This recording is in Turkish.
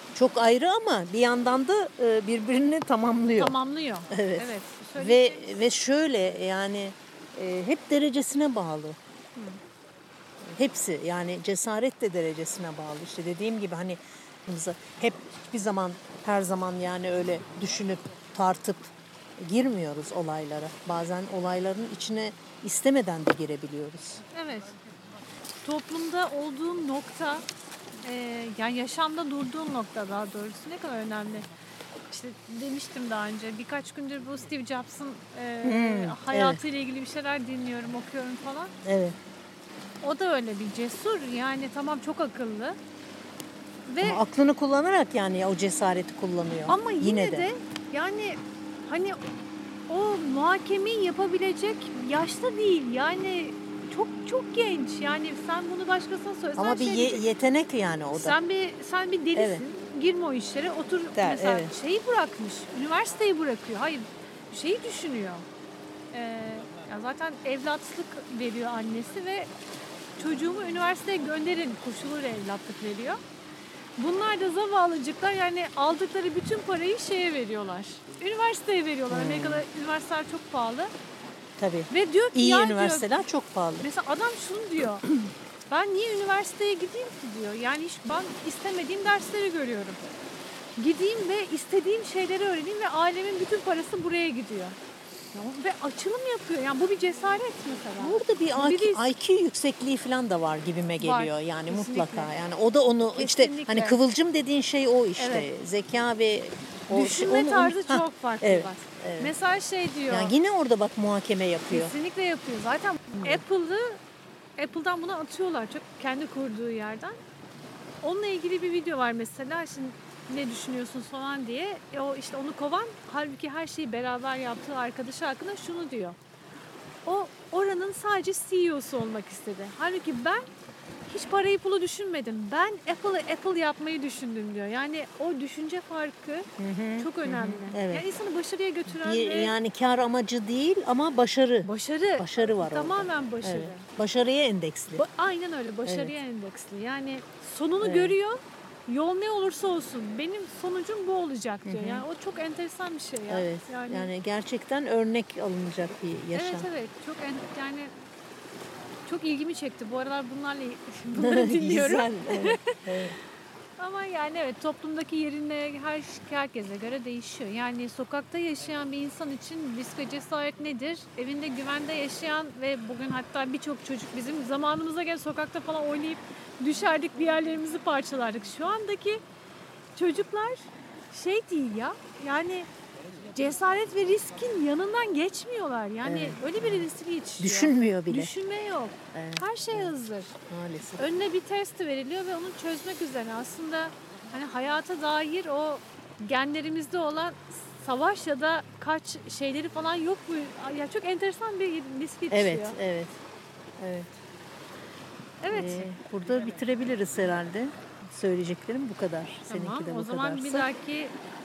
Çok ayrı ama bir yandan da e, birbirini tamamlıyor. tamamlıyor. Evet. Evet. Ve ve şöyle yani e, hep derecesine bağlı. Hepsi yani cesaret de derecesine bağlı. İşte dediğim gibi hani hep bir zaman her zaman yani öyle düşünüp tartıp girmiyoruz olaylara. Bazen olayların içine istemeden de girebiliyoruz. Evet. Toplumda olduğun nokta, e, yani yaşamda durduğun nokta daha doğrusu ne kadar önemli. İşte demiştim daha önce birkaç gündür bu Steve Jobs'ın e, Hmm, hayatıyla ilgili bir şeyler dinliyorum, okuyorum falan. Evet. O da öyle bir cesur yani tamam çok akıllı. Ve Ama aklını kullanarak yani o cesareti kullanıyor. Ama yine, de. yani hani o muhakemeyi yapabilecek yaşta değil. Yani çok çok genç. Yani sen bunu başkasına söylesen ama bir şey ye- yetenek yani o da. sen bir sen bir delisin. Evet. Girme o işlere. Otur Der, mesela evet. şeyi bırakmış. Üniversiteyi bırakıyor. Hayır. Şeyi düşünüyor. Ee, ya zaten evlatlık veriyor annesi ve çocuğumu üniversiteye gönderin koşuluyla evlatlık veriyor. Bunlar da zavallıcıklar yani aldıkları bütün parayı şeye veriyorlar. Üniversiteye veriyorlar. Hmm. Amerika'da üniversiteler çok pahalı. Tabii. Ve diyor ki İyi ya diyor, üniversiteler çok pahalı. Mesela adam şunu diyor. Ben niye üniversiteye gideyim ki diyor. Yani hiç ben istemediğim dersleri görüyorum. Gideyim ve istediğim şeyleri öğreneyim ve ailemin bütün parası buraya gidiyor. Ve açılım yapıyor. Yani bu bir cesaret mesela. Burada bir IQ, IQ yüksekliği falan da var gibime geliyor yani kesinlikle. mutlaka. Yani o da onu işte Kesinlikle. hani kıvılcım dediğin şey o işte. Evet. Zeka ve o Düşünme onu- tarzı Hah, çok farklı evet, bak. evet. Mesela şey diyor. Yani yine orada bak muhakeme yapıyor. Kesinlikle yapıyor. Zaten Apple'ı Apple'dan bunu atıyorlar çok kendi kurduğu yerden. Onunla ilgili bir video var mesela. Şimdi ne düşünüyorsun falan diye. E o işte onu kovan halbuki her şeyi beraber yaptığı arkadaşı hakkında şunu diyor. O oranın sadece CEO'su olmak istedi. Halbuki ben hiç parayı pulu düşünmedim. Ben Apple'ı Apple yapmayı düşündüm diyor. Yani o düşünce farkı çok önemli. evet. Yani insanı başarıya götüren Bir- ve yani kar amacı değil ama başarı. başarı. Başarı var orada. Tamamen başarı. Evet. Başarıya endeksli. Ba- Aynen öyle başarıya endeksli. Yani sonunu görüyor. Yol ne olursa olsun benim sonucum bu olacak diyor. Yani o çok enteresan bir şey ya. Evet. Yani, Yani, gerçekten örnek alınacak bir yaşam. evet evet çok en, yani çok ilgimi çekti. Bu aralar bunlarla bunları dinliyorum. Güzel. Evet. evet. Ama yani evet toplumdaki yerine her herkese göre değişiyor. Yani sokakta yaşayan bir insan için risk ve cesaret nedir? Evinde güvende yaşayan ve bugün hatta birçok çocuk bizim zamanımıza göre sokakta falan oynayıp düşerdik bir yerlerimizi parçalardık. Şu andaki çocuklar şey değil ya yani cesaret ve riskin yanından geçmiyorlar. Yani Evet. öyle bir riski yetişiyor. Düşünmüyor bile. Düşünme yok. Evet. Her şey hazır Maalesef. önüne bir test veriliyor ve onu çözmek üzere. Aslında hani hayata dair o genlerimizde olan savaş ya da kaç şeyleri falan yok mu? Ya çok enteresan bir liste yetişiyor. Evet, evet. Evet. Evet. Ee, burada bitirebiliriz herhalde. Söyleyeceklerim bu kadar. Seninki tamam. de bu O zaman bir kadarsa. dahaki